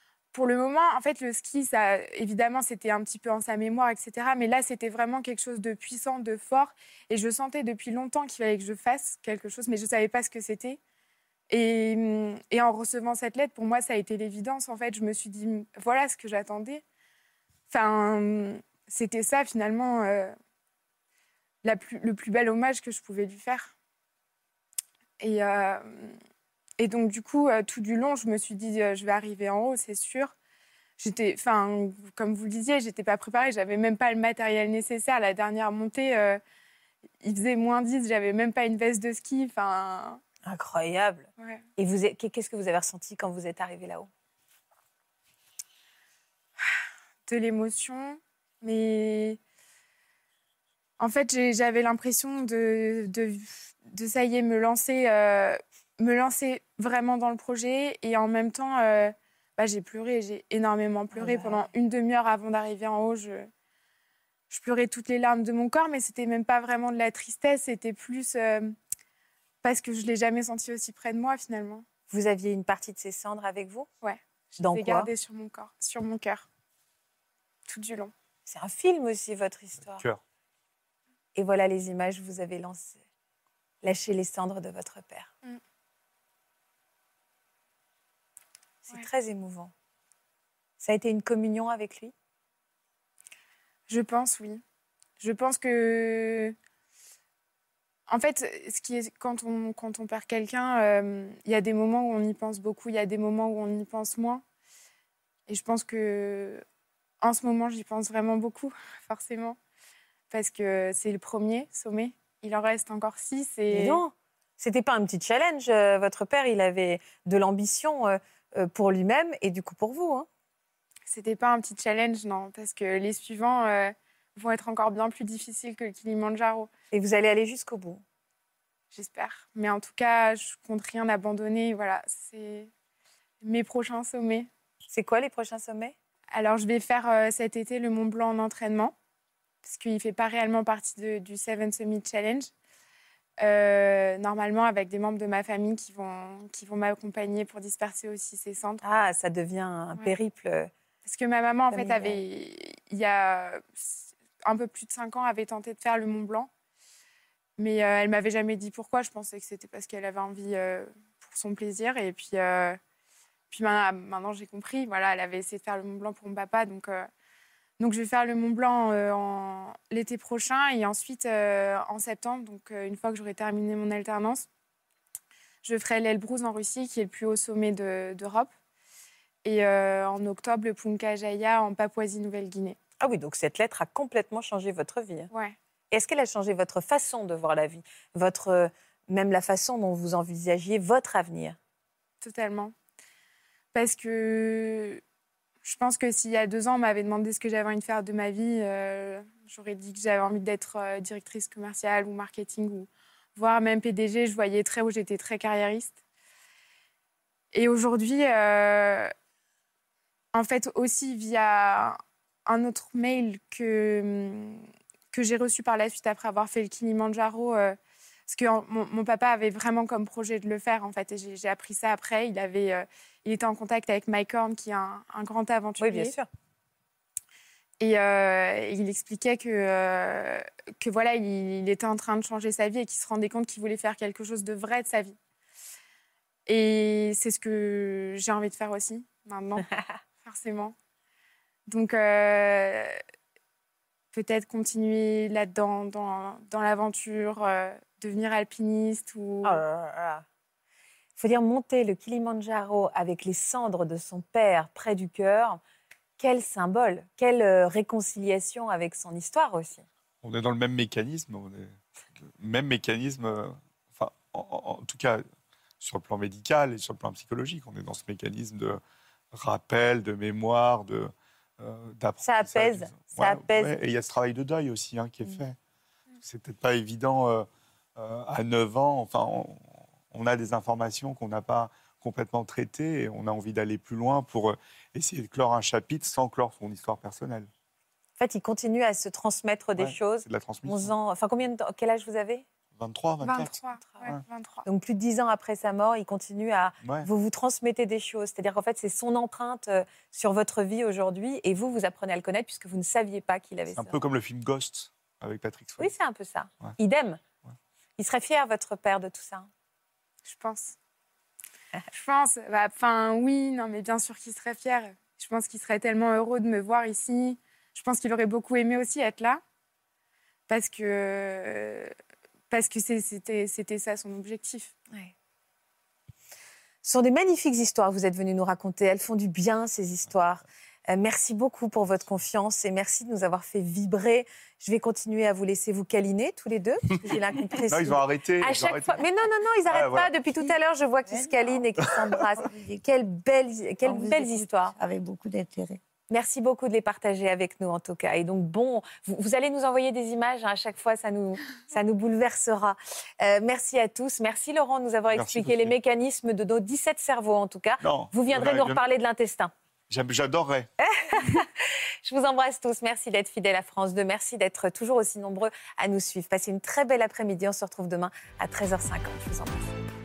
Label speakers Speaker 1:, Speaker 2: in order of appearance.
Speaker 1: Pour le moment, en fait, le ski, ça, évidemment, c'était un petit peu en sa mémoire, etc. Mais là, c'était vraiment quelque chose de puissant, de fort. Et je sentais depuis longtemps qu'il fallait que je fasse quelque chose, mais je ne savais pas ce que c'était. Et, hum, et en recevant cette lettre, pour moi, ça a été l'évidence. En fait, je me suis dit, voilà ce que j'attendais. Enfin, c'était ça, finalement. euh, la plus- le plus bel hommage que je pouvais lui faire. Et, euh, et donc, du coup, euh, tout du long, je me suis dit, euh, je vais arriver en haut, c'est sûr. J'étais, enfin, comme vous le disiez, j'étais pas préparée, j'avais même pas le matériel nécessaire. La dernière montée, euh, il faisait moins 10, j'avais même pas une veste de ski. Enfin,
Speaker 2: Incroyable.
Speaker 1: ouais.
Speaker 2: Et vous, êtes- qu'est-ce que vous avez ressenti quand vous êtes arrivé là-haut
Speaker 1: de l'émotion, mais en fait, j'ai- j'avais l'impression de, de, de, ça y est, me lancer, euh, me lancer vraiment dans le projet. Et en même temps, euh, bah, j'ai pleuré, j'ai énormément pleuré.
Speaker 2: bah
Speaker 1: Pendant une demi-heure avant d'arriver en haut, je, je pleurais toutes les larmes de mon corps, mais c'était même pas vraiment de la tristesse, c'était plus euh, parce que je l'ai jamais senti aussi près de moi finalement.
Speaker 2: Vous aviez une partie de ces cendres avec vous
Speaker 1: Ouais.
Speaker 2: Je Dans
Speaker 1: J'ai
Speaker 2: quoi
Speaker 1: gardé sur mon corps, sur mon cœur, tout du long.
Speaker 2: C'est un film aussi, votre histoire.
Speaker 3: Cœur.
Speaker 2: Et voilà les images que vous avez lancées. Lâchez les cendres de votre père.
Speaker 1: Mm.
Speaker 2: C'est
Speaker 1: Ouais.
Speaker 2: très émouvant. Ça a été une communion avec lui
Speaker 1: Je pense, oui. Je pense que. En fait, ce qui est, quand, on, quand on perd quelqu'un, euh, il y a des moments où on y pense beaucoup, il y a des moments où on y pense moins. Et je pense que en ce moment, j'y pense vraiment beaucoup, forcément. Parce que c'est le premier sommet. Il en reste encore six.
Speaker 2: Dis
Speaker 1: Et...
Speaker 2: donc, c'était pas un petit challenge. euh, Votre père, il avait de l'ambition euh, euh, pour lui-même et du coup pour vous. hein.
Speaker 1: C'était pas un petit challenge, non, parce que les suivants euh, vont être encore bien plus difficiles que le Kilimanjaro,
Speaker 2: Et vous allez aller jusqu'au bout.
Speaker 1: j'espère. Mais en tout cas, je compte rien abandonner. Voilà, c'est mes prochains sommets.
Speaker 2: C'est quoi les prochains sommets
Speaker 1: Alors, je vais faire euh, cet été le Mont Blanc en entraînement, parce qu'il ne fait pas réellement partie de- du Seven Summit Challenge. Euh, normalement, avec des membres de ma famille qui vont, qui vont m'accompagner pour disperser aussi ces cendres.
Speaker 2: Ah, ça devient un
Speaker 1: Ouais.
Speaker 2: périple. euh,
Speaker 1: Parce que ma maman, en fait,
Speaker 2: Familial.
Speaker 1: avait, il y a un peu plus de cinq ans, avait tenté de faire le Mont Blanc. Mais euh, elle m'avait jamais dit pourquoi. Je pensais que c'était parce qu'elle avait envie euh, pour son plaisir. Et puis, euh, puis maintenant, maintenant, j'ai compris. Voilà, elle avait essayé de faire le Mont Blanc pour mon papa. Donc, euh, donc je vais faire le Mont Blanc euh, en- l'été prochain. Et ensuite, euh, en septembre, donc, euh, une fois que j'aurai terminé mon alternance, je ferai l'Elbrus en Russie, qui est le plus haut sommet de- d'Europe. Et euh, en octobre, le Punta Jaya en Papouasie-Nouvelle-Guinée.
Speaker 2: Ah oui, donc cette lettre a complètement changé votre vie. hein.
Speaker 1: Ouais.
Speaker 2: Est-ce qu'elle a changé votre façon de voir la vie votre, euh, Même la façon dont vous envisagiez votre avenir
Speaker 1: Totalement. Parce que Je pense que s'il y a deux ans, on m'avait demandé ce que j'avais envie de faire de ma vie, euh, j'aurais dit que j'avais envie d'être euh, directrice commerciale ou marketing ou voire même PDG. Je voyais très haut, j'étais très carriériste. Et aujourd'hui, euh, en fait, aussi via un autre mail que, mm, que j'ai reçu par la suite après avoir fait le Kilimanjaro, euh, parce que en- mon, mon papa avait vraiment comme projet de le faire, en fait, et j'ai j'ai appris ça après. Il, avait, euh, il était en contact avec Mike Horn, qui est un, un grand aventurier.
Speaker 2: Oui, bien sûr.
Speaker 1: Et euh, il expliquait que, euh, que voilà, il, il était en train de changer sa vie et qu'il se rendait compte qu'il voulait faire quelque chose de vrai de sa vie. Et c'est ce que j'ai envie de faire aussi, maintenant, forcément. Donc, euh, peut-être continuer là-dedans, dans, dans l'aventure, euh, devenir alpiniste ou...
Speaker 2: Oh là là là. Il faut dire monter le Kilimanjaro avec les cendres de son père près du cœur. Quel symbole, quelle euh, réconciliation avec son histoire aussi.
Speaker 3: On est dans le même mécanisme. On est... le Même mécanisme, euh, enfin, en, en- en tout cas, sur le plan médical et sur le plan psychologique, on est dans ce mécanisme de rappel, de mémoire, de euh, d'apprentissage.
Speaker 2: Ça apaise, ça apaise. Mm.
Speaker 3: Et il y a ce travail de deuil aussi hein, qui est fait. C'est peut-être pas évident euh, euh, à 9 ans. Enfin, on, on a des informations qu'on n'a pas complètement traitées et on a envie d'aller plus loin pour euh, essayer de clore un chapitre sans clore son histoire personnelle.
Speaker 2: En fait, il continue à se transmettre des
Speaker 3: Ouais,
Speaker 2: choses.
Speaker 3: C'est de la transmission.
Speaker 2: 11 ans, enfin combien de temps, quel âge vous avez
Speaker 3: 23, 24.
Speaker 1: 23, ouais,
Speaker 3: Ouais.
Speaker 1: 23.
Speaker 2: Donc plus de 10 ans après sa mort, il continue à...
Speaker 3: Ouais.
Speaker 2: Vous vous transmettez des choses, c'est-à-dire qu'en fait c'est son empreinte euh, sur votre vie aujourd'hui et vous, vous apprenez à le connaître puisque vous ne saviez pas qu'il avait
Speaker 3: C'est un
Speaker 2: ça.
Speaker 3: peu comme le film Ghost avec Patrick
Speaker 2: Oui,
Speaker 3: Swayze.
Speaker 2: c'est un peu ça.
Speaker 3: Ouais.
Speaker 2: Idem.
Speaker 3: Ouais.
Speaker 2: Il serait fier, votre père, de tout ça.
Speaker 1: Je pense. Je pense. Bah, Enfin, oui, non, mais bien sûr qu'il serait fier. Je pense qu'il serait tellement heureux de me voir ici. Je pense qu'il aurait beaucoup aimé aussi être là. Parce que. Parce que c'est- c'était c'était ça son objectif.
Speaker 2: Ce sont des magnifiques histoires que vous êtes venus nous raconter. Elles font du bien, ces histoires. Euh, merci beaucoup pour votre confiance et merci de nous avoir fait vibrer. Je vais continuer à vous laisser vous câliner tous les deux. parce que J'ai l'incompréhension.
Speaker 3: Non, ils ont arrêté.
Speaker 2: À
Speaker 3: ils ont
Speaker 2: chaque
Speaker 3: arrêté.
Speaker 2: fois. Mais non, non, non, ils n'arrêtent
Speaker 3: Ah, voilà.
Speaker 2: pas. Depuis tout à l'heure, je vois qu'ils
Speaker 4: Mais
Speaker 2: se câlinent et qu'ils s'embrassent. Quelles belles,
Speaker 4: On
Speaker 2: quelles
Speaker 4: vous
Speaker 2: belles
Speaker 4: écoute
Speaker 2: histoires.
Speaker 4: Avec beaucoup d'intérêt.
Speaker 2: Merci beaucoup de les partager avec nous, en tout cas. Et donc, bon, vous, vous allez nous envoyer des images. hein, à chaque fois, ça nous, ça nous bouleversera. Euh, merci à tous. Merci, Laurent, de nous avoir
Speaker 3: Merci,
Speaker 2: expliqué les
Speaker 3: Sophie.
Speaker 2: mécanismes de nos 17 cerveaux, en tout cas.
Speaker 3: Non,
Speaker 2: Vous viendrez
Speaker 3: il y en
Speaker 2: nous
Speaker 3: a-
Speaker 2: reparler de l'intestin.
Speaker 3: j'aime- J'adorerais.
Speaker 2: Je vous embrasse tous. Merci d'être fidèles à France 2. Merci d'être toujours aussi nombreux à nous suivre. Passez une très belle après-midi. On se retrouve demain à 13h50. Je vous embrasse.